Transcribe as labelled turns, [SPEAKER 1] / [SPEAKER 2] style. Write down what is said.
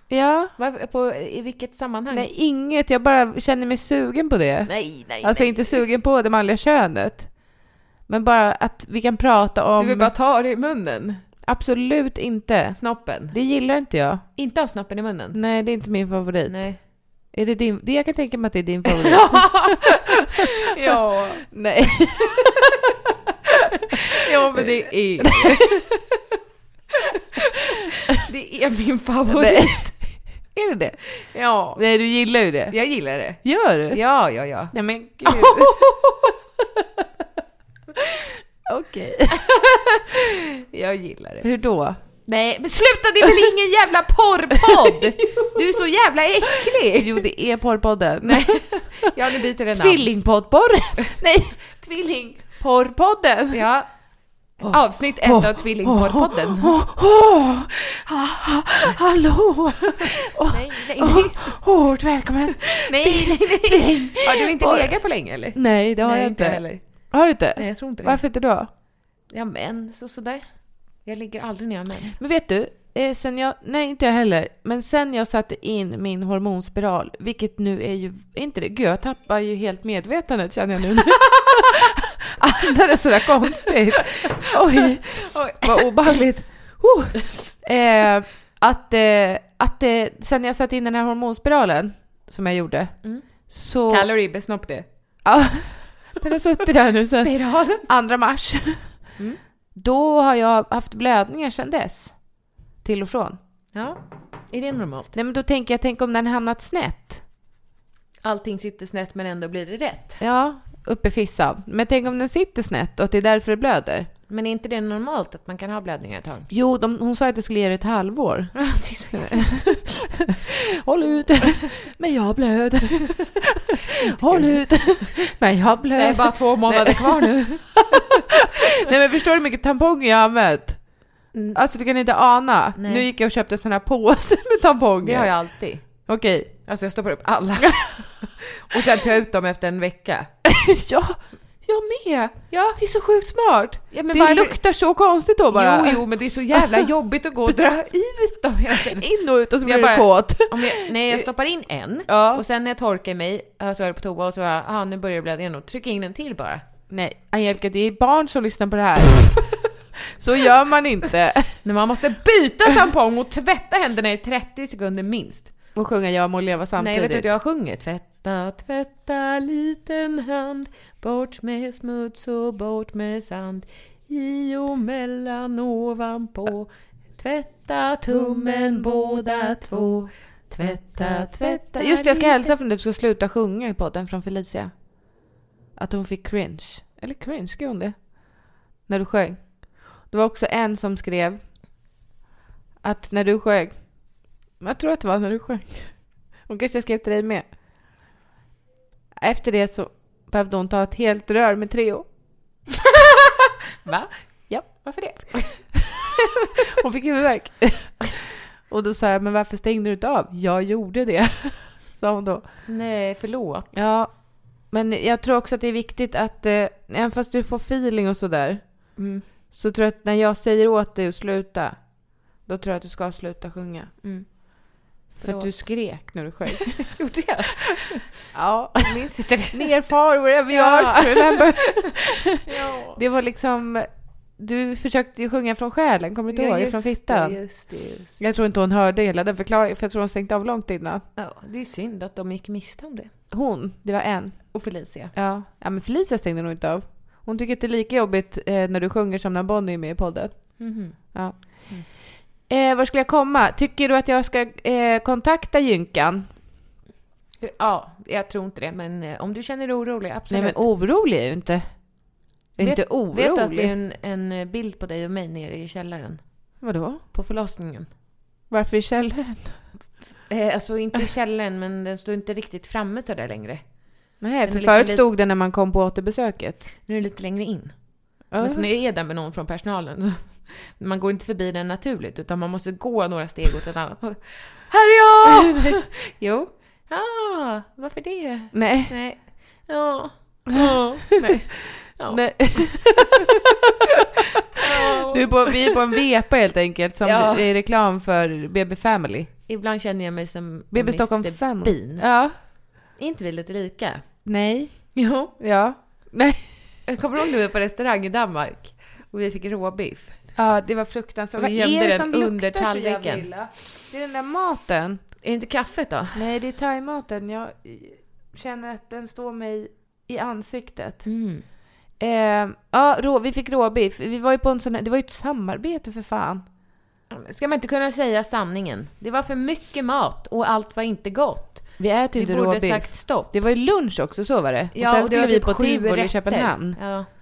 [SPEAKER 1] Ja.
[SPEAKER 2] Varför- på- I vilket sammanhang?
[SPEAKER 1] Nej, inget. Jag bara känner mig sugen på det.
[SPEAKER 2] nej, nej.
[SPEAKER 1] alltså
[SPEAKER 2] nej.
[SPEAKER 1] inte sugen på det manliga könet. Men bara att vi kan prata om...
[SPEAKER 2] Du vill bara ta det i munnen.
[SPEAKER 1] Absolut inte.
[SPEAKER 2] Snoppen.
[SPEAKER 1] Det gillar inte jag.
[SPEAKER 2] Inte ha snoppen i munnen.
[SPEAKER 1] Nej, det är inte min favorit.
[SPEAKER 2] Nej.
[SPEAKER 1] Är det din? Det jag kan tänka mig att det är din favorit.
[SPEAKER 2] ja.
[SPEAKER 1] Nej.
[SPEAKER 2] ja, men det är... det är min favorit.
[SPEAKER 1] Nej. Är det det?
[SPEAKER 2] Ja.
[SPEAKER 1] Nej, du gillar ju det.
[SPEAKER 2] Jag gillar det.
[SPEAKER 1] Gör du?
[SPEAKER 2] Ja, ja, ja.
[SPEAKER 1] Nej men gud. Okej.
[SPEAKER 2] Jag gillar det.
[SPEAKER 1] Hur då?
[SPEAKER 2] Nej, men sluta! Det är väl ingen jävla porrpodd? Du är så jävla äcklig!
[SPEAKER 1] Jo, det är porrpodden. Nej.
[SPEAKER 2] Ja, nu byter den
[SPEAKER 1] Tvillingpoddporren. Nej, tvillingporrpodden.
[SPEAKER 2] Ja. Oh. Avsnitt ett
[SPEAKER 1] Oh.
[SPEAKER 2] av Tvillingporrpodden.
[SPEAKER 1] Åh, ha- ha- hallå! Åh,
[SPEAKER 2] Nej, nej, nej.
[SPEAKER 1] åh, Hårt välkommen!
[SPEAKER 2] Nej, nej, nej. Har du inte
[SPEAKER 1] Porr.
[SPEAKER 2] legat på länge eller?
[SPEAKER 1] Nej, det har jag inte. Har du inte?
[SPEAKER 2] Nej, jag tror inte det.
[SPEAKER 1] Varför inte då?
[SPEAKER 2] Ja, mens och sådär. Jag ligger aldrig när jag har mens.
[SPEAKER 1] Men vet du, eh, sen jag, nej inte jag heller, men sen jag satte in min hormonspiral, vilket nu är ju, är inte det, gud jag tappar ju helt medvetandet känner jag nu. Andades sådär konstigt. Oj,
[SPEAKER 2] Oj.
[SPEAKER 1] vad obehagligt. Oh. Eh, att eh, att eh, sen jag satte in den här hormonspiralen som jag gjorde,
[SPEAKER 2] Mm.
[SPEAKER 1] så...
[SPEAKER 2] Kallar du Ibbe snopp det?
[SPEAKER 1] Ja, den har suttit där nu sen
[SPEAKER 2] Spiralen.
[SPEAKER 1] 2 mars.
[SPEAKER 2] Mm.
[SPEAKER 1] Då har jag haft blödningar sedan dess. Till och från.
[SPEAKER 2] Ja. Är det normalt?
[SPEAKER 1] Nej men då tänker jag, tänk om den hamnat snett?
[SPEAKER 2] Allting sitter snett men ändå blir det rätt.
[SPEAKER 1] Ja, uppe i fissan. Men tänk om den sitter snett och att det är därför det blöder?
[SPEAKER 2] Men är inte det normalt att man kan ha blödningar ett tag?
[SPEAKER 1] Jo, de, hon sa att det skulle ge det ett halvår.
[SPEAKER 2] Det är så jävla-
[SPEAKER 1] Håll ut! Men jag blöder. Håll ut! Men jag
[SPEAKER 2] Det är bara
[SPEAKER 1] blöder.
[SPEAKER 2] två månader kvar nu.
[SPEAKER 1] Nej men förstår du hur mycket tamponger jag har använt?
[SPEAKER 2] Mm.
[SPEAKER 1] Alltså du kan inte ana.
[SPEAKER 2] Nej.
[SPEAKER 1] Nu gick jag och köpte en sån här påse med tamponger.
[SPEAKER 2] Det har jag alltid.
[SPEAKER 1] Okej.
[SPEAKER 2] Alltså jag stoppar upp alla. och sen tar jag ut dem efter en vecka.
[SPEAKER 1] ja, jag med.
[SPEAKER 2] Ja.
[SPEAKER 1] Det är så sjukt smart.
[SPEAKER 2] Ja, men
[SPEAKER 1] det
[SPEAKER 2] varför-
[SPEAKER 1] luktar så konstigt då bara.
[SPEAKER 2] Jo, jo, men det är så jävla jobbigt att gå och dra ut dem hela tiden.
[SPEAKER 1] In och ut och så
[SPEAKER 2] Jag
[SPEAKER 1] blir du
[SPEAKER 2] bara-
[SPEAKER 1] kåt.
[SPEAKER 2] Om jag, nej, jag stoppar in en
[SPEAKER 1] Ja.
[SPEAKER 2] och sen när jag torkar mig eh, så är jag på toa och så bara, ah, nu börjar det blöda igen och trycker in en till bara.
[SPEAKER 1] Nej, Angelica, det är barn som lyssnar på det här. så gör man inte.
[SPEAKER 2] När man måste byta tampong och tvätta händerna i 30 sekunder minst.
[SPEAKER 1] Och sjunga Jag må leva samtidigt.
[SPEAKER 2] Nej, vet du vad jag sjunger? Tvätta, tvätta liten hand, bort med smuts och bort med sand, i och mellan ovanpå. Tvätta tummen båda två. Tvätta, tvätta.
[SPEAKER 1] Just det, jag ska
[SPEAKER 2] liten-
[SPEAKER 1] hälsa från dig att du ska sluta sjunga i podden från Felicia. Att hon fick cringe. Eller cringe, skrev hon det? När du sjöng. Det var också en som skrev att när du sjöng. Jag tror att det var när du sjöng. Hon kanske skrev till dig med. Efter det så behövde hon ta ett helt rör med Treo.
[SPEAKER 2] Va?
[SPEAKER 1] Ja.
[SPEAKER 2] Varför det?
[SPEAKER 1] Hon fick huvudvärk. Och då sa jag, men varför stängde du inte av? Jag gjorde det, sa hon då.
[SPEAKER 2] Nej, förlåt.
[SPEAKER 1] Ja, men jag tror också att det är viktigt att eh, även fast du får feeling och sådär
[SPEAKER 2] Mm.
[SPEAKER 1] så tror jag att när jag säger åt dig att sluta då tror jag att du ska sluta sjunga.
[SPEAKER 2] Mm.
[SPEAKER 1] För att du skrek när du sjöng.
[SPEAKER 2] Gjorde jag?
[SPEAKER 1] ja.
[SPEAKER 2] Minns inte det.
[SPEAKER 1] Ner far wherever you
[SPEAKER 2] Ja.
[SPEAKER 1] are, remember.
[SPEAKER 2] Ja.
[SPEAKER 1] Det var liksom, du försökte ju sjunga från själen, kommer du inte ihåg? Från fittan.
[SPEAKER 2] Just det, just det.
[SPEAKER 1] Jag tror inte hon hörde hela den förklaringen för jag tror hon stängde av långt innan.
[SPEAKER 2] Ja, det är synd att de gick miste om det.
[SPEAKER 1] Hon, det var en.
[SPEAKER 2] Och Felicia.
[SPEAKER 1] Ja, ja men Felicia stängde nog inte av. Hon tycker att det är lika jobbigt eh, när du sjunger som när Bonnie är med i podden.
[SPEAKER 2] Mhm.
[SPEAKER 1] Ja. Eh, var skulle jag komma? Tycker du att jag ska eh, kontakta Jynkan?
[SPEAKER 2] Ja, jag tror inte det, men eh, om du känner dig orolig,
[SPEAKER 1] Nej
[SPEAKER 2] absolut.
[SPEAKER 1] men orolig är jag ju inte. Jag är
[SPEAKER 2] Vet-
[SPEAKER 1] inte orolig.
[SPEAKER 2] Vet du att det är en, en bild på dig och mig nere i källaren?
[SPEAKER 1] Vadå?
[SPEAKER 2] På förlossningen.
[SPEAKER 1] Varför i källaren?
[SPEAKER 2] Eh, alltså inte i källaren, men den står inte riktigt framme sådär längre.
[SPEAKER 1] Nej, för
[SPEAKER 2] liksom
[SPEAKER 1] förut
[SPEAKER 2] lite-
[SPEAKER 1] stod den när man kom på återbesöket.
[SPEAKER 2] Nu är det lite längre in.
[SPEAKER 1] Ja.
[SPEAKER 2] Men så när jag är där med någon från personalen, man går inte förbi den naturligt, utan man måste gå några steg åt ett annat håll. Här är jag! jo. Ah, varför det?
[SPEAKER 1] Nej.
[SPEAKER 2] Nej. Ja. Ja. Nej. Ja.
[SPEAKER 1] Nej. Du är på, vi är på en vepa helt enkelt som
[SPEAKER 2] Ja.
[SPEAKER 1] är reklam för BB Family.
[SPEAKER 2] Ibland känner jag mig som
[SPEAKER 1] BB Stockholm
[SPEAKER 2] Mr.
[SPEAKER 1] Family.
[SPEAKER 2] Bean.
[SPEAKER 1] Ja.
[SPEAKER 2] Är inte vi lite lika?
[SPEAKER 1] Nej.
[SPEAKER 2] Jo.
[SPEAKER 1] Ja. Nej.
[SPEAKER 2] Jag kommer ihåg när vi var på restaurang i Danmark och vi fick råbiff.
[SPEAKER 1] Ja, det var fruktansvärt.
[SPEAKER 2] Och vi gömde den under tallriken.
[SPEAKER 1] illa? Det är den där maten.
[SPEAKER 2] Är det inte kaffet då?
[SPEAKER 1] Nej, det är thaimaten. Jag känner att den står mig i ansiktet.
[SPEAKER 2] Mm.
[SPEAKER 1] Eh, ja, rå, vi fick råbiff. Vi var ju på en sån här, det var ju ett samarbete för fan.
[SPEAKER 2] Ska man inte kunna säga sanningen? Det var för mycket mat och allt var inte gott.
[SPEAKER 1] Vi äter ju
[SPEAKER 2] Vi
[SPEAKER 1] inte
[SPEAKER 2] borde
[SPEAKER 1] råbiff.
[SPEAKER 2] sagt stopp.
[SPEAKER 1] Det var ju lunch också, så var det. Och sen
[SPEAKER 2] det
[SPEAKER 1] skulle
[SPEAKER 2] var
[SPEAKER 1] vi
[SPEAKER 2] typ
[SPEAKER 1] på
[SPEAKER 2] sju
[SPEAKER 1] Tivoli i
[SPEAKER 2] rätter.
[SPEAKER 1] Köpenhamn.
[SPEAKER 2] Ja.